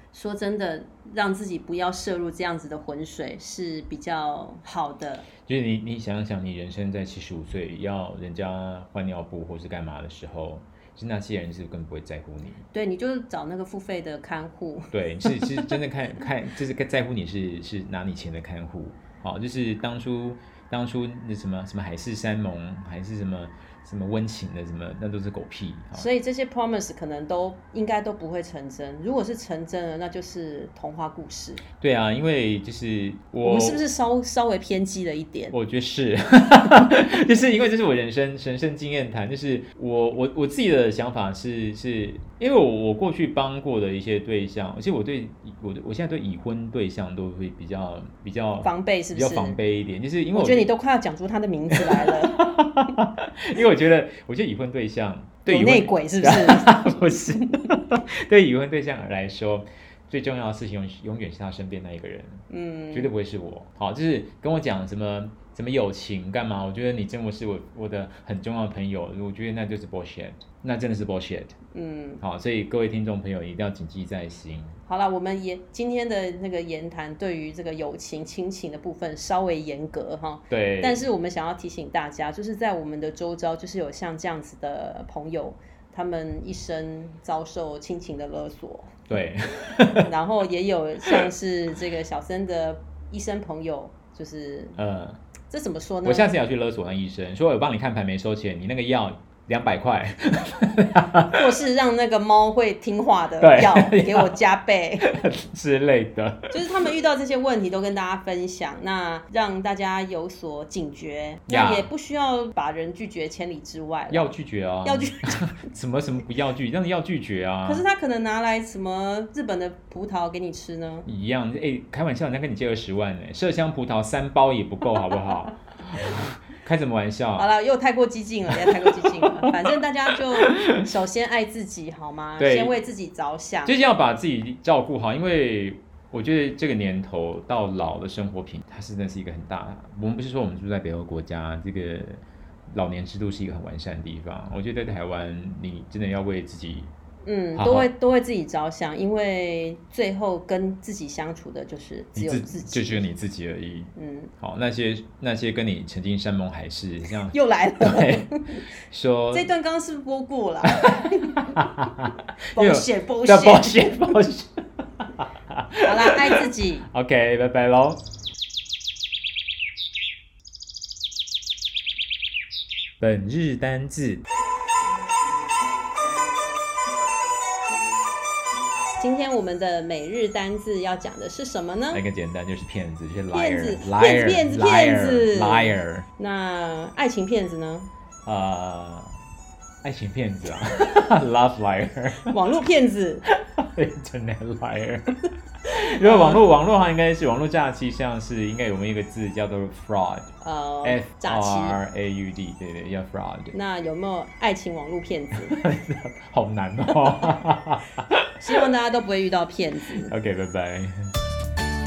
说真的，让自己不要摄入这样子的浑水是比较好的。就是你你想想，你人生在七十五岁要人家换尿布或是干嘛的时候，是那些人是根本不会在乎你。对，你就找那个付费的看 护，对，是是真的看看，就是在乎你是是拿你钱的看护，好，就是当初当初那什么什么海誓山盟，还是什么什么温情的什么，那都是狗屁。好所以这些 promise 可能都应该都不会成真。如果是成真了，那就是童话故事。对啊，因为就是我，我们是不是稍稍微偏激了一点？我觉得是， 就是因为这是我人生人生经验谈，就是我我我自己的想法是，是因为我我过去帮过的一些对象，而且我对我对我现在对已婚对象都会比较比较防备是比不是？较防备一点，就是因为我我觉得你都快要讲出他的名字来了，因为我觉得我觉得已婚对象 对有已 内婚啊鬼是不是？不是 对已婚对象来说。最重要的事情永永远是他身边那一个人，嗯，绝对不会是我。好，就是跟我讲什么什么友情干嘛？我觉得你真的是我我的很重要的朋友，我觉得那就是 bullshit，那真的是 bullshit。嗯，好，所以各位听众朋友一定要谨记在心。好了，我们也今天的那个言谈对于这个友情、亲情的部分稍微严格哈，对，但是我们想要提醒大家，就是在我们的周遭，就是有像这样子的朋友。他们一生遭受亲情的勒索， 对然后也有像是这个小森的医生朋友，就是呃，这怎么说呢？我下次也要去勒索那医生，说我帮你看牌没收钱，你那个药两百块。 或是让那个猫会听话的对药给我加倍，之类的。就是他们遇到这些问题都跟大家分享，那让大家有所警觉，呀那也不需要把人拒绝千里之外了要拒绝啊，要拒，什么什么不要拒，但是要拒绝啊。可是他可能拿来什么日本的葡萄给你吃呢？一样，哎、开玩笑，人家跟你借二十万呢、麝香葡萄三包也不够，好不好？ 开什么玩好笑？了，又太过激进了，也太过激进了。反正大家就首先爱自己好吗？对先为自己着想就。是要把自己照顾好，因为我觉得这个年头到老的生活品，它是真的是一个很大。我们不是说我们住在北欧国家，这个老年制度是一个很完善的地方。我觉得在台湾，你真的要为自己嗯，好好都为都为自己着想，因为最后跟自己相处的就是只你有自自己。就只有你自己而已。嗯，好，那 些那些跟你曾经山盟海誓，像又来了。对，说这段刚刚是不是播过 了因为有？bullshit 叫保 bullshit，险保险。好啦，爱自己。 OK，拜拜喽。本日单字今天我们的每日单字要讲的是什么呢那？个简单，就是骗子，就是骗子 liar，liar，骗子骗子 liar，liar，那爱情骗子呢？呃，爱情骗子啊 ，love liar，internet 网络骗子 liar。如果网络网络的话，应该是网络诈欺，像是应该有没有一个字叫做 fraud，f 呃，诈欺。 r a u d，对对，要 fraud，那有没有爱情网络骗子？ 好难哦。 希望大家都不会遇到骗子。 OK，拜拜。